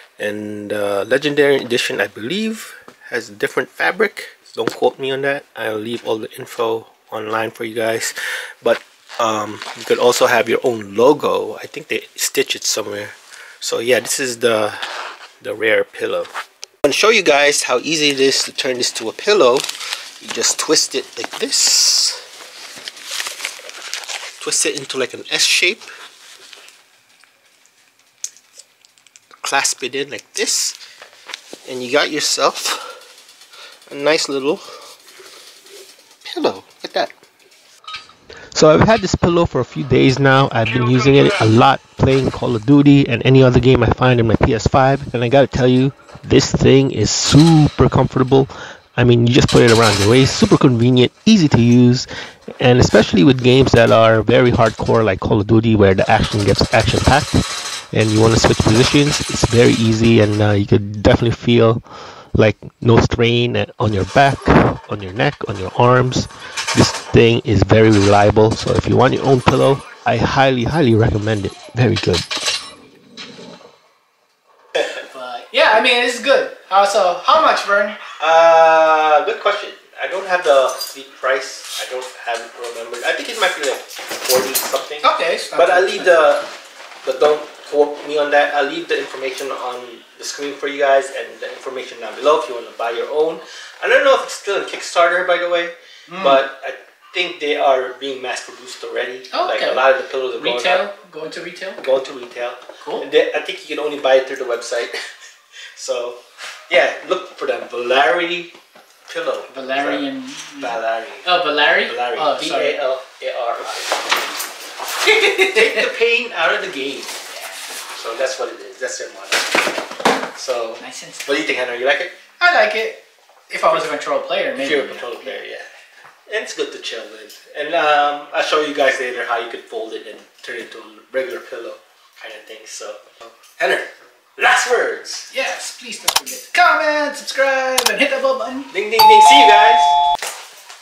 And the legendary edition, I believe, has a different fabric. Don't quote me on that. I'll leave all the info online for you guys. But um, you could also have your own logo. I think they stitch it somewhere. So yeah, this is the the rare pillow. I'm gonna show you guys how easy it is to turn this to a pillow. You just twist it like this. Twist it into like an S shape. Clasp it in like this. And you got yourself a nice little pillow. At that. So I've had this pillow for a few days now. I've been using it a lot playing Call of Duty and any other game I find in my PS5. And I gotta tell you, this thing is super comfortable. I mean, you just put it around your waist, super convenient, easy to use, and especially with games that are very hardcore like Call of Duty where the action gets action packed and you want to switch positions, it's very easy and uh, you could definitely feel like no strain on your back, on your neck, on your arms. This thing is very reliable. So if you want your own pillow, I highly, highly recommend it. Very good. But yeah, I mean it's good. Uh, so how much, Vern? Uh, good question. I don't have the complete price. I don't have it remembered. I think it might be like forty something. Okay. But I'll leave expensive. the, don't quote me on that. I'll leave the information on the screen for you guys and the information down below if you want to buy your own. I don't know if it's still in Kickstarter, by the way, Hmm. but I think they are being mass produced already. Oh, Like a lot of the pillows are going retail. out, Going to retail. going to retail. Cool. And they, I think you can only buy it through the website. so, yeah, look for them. Valari pillow. Valerian. Valari. Oh, Valeri. Valari. Oh, V sorry. A L A R I. Take the pain out of the game. So that's what it is. That's their model. So, nice and what do you think, Henry? You like it? I like it. If I was a control player, maybe. If you're a control yeah. player, yeah. And it's good to chill with. And um, I'll show you guys later how you could fold it and turn it into a regular pillow kind of thing. So, Henry, last words. Yes, please don't forget to comment, subscribe, and hit that bell button. Ding, ding, ding. See you guys.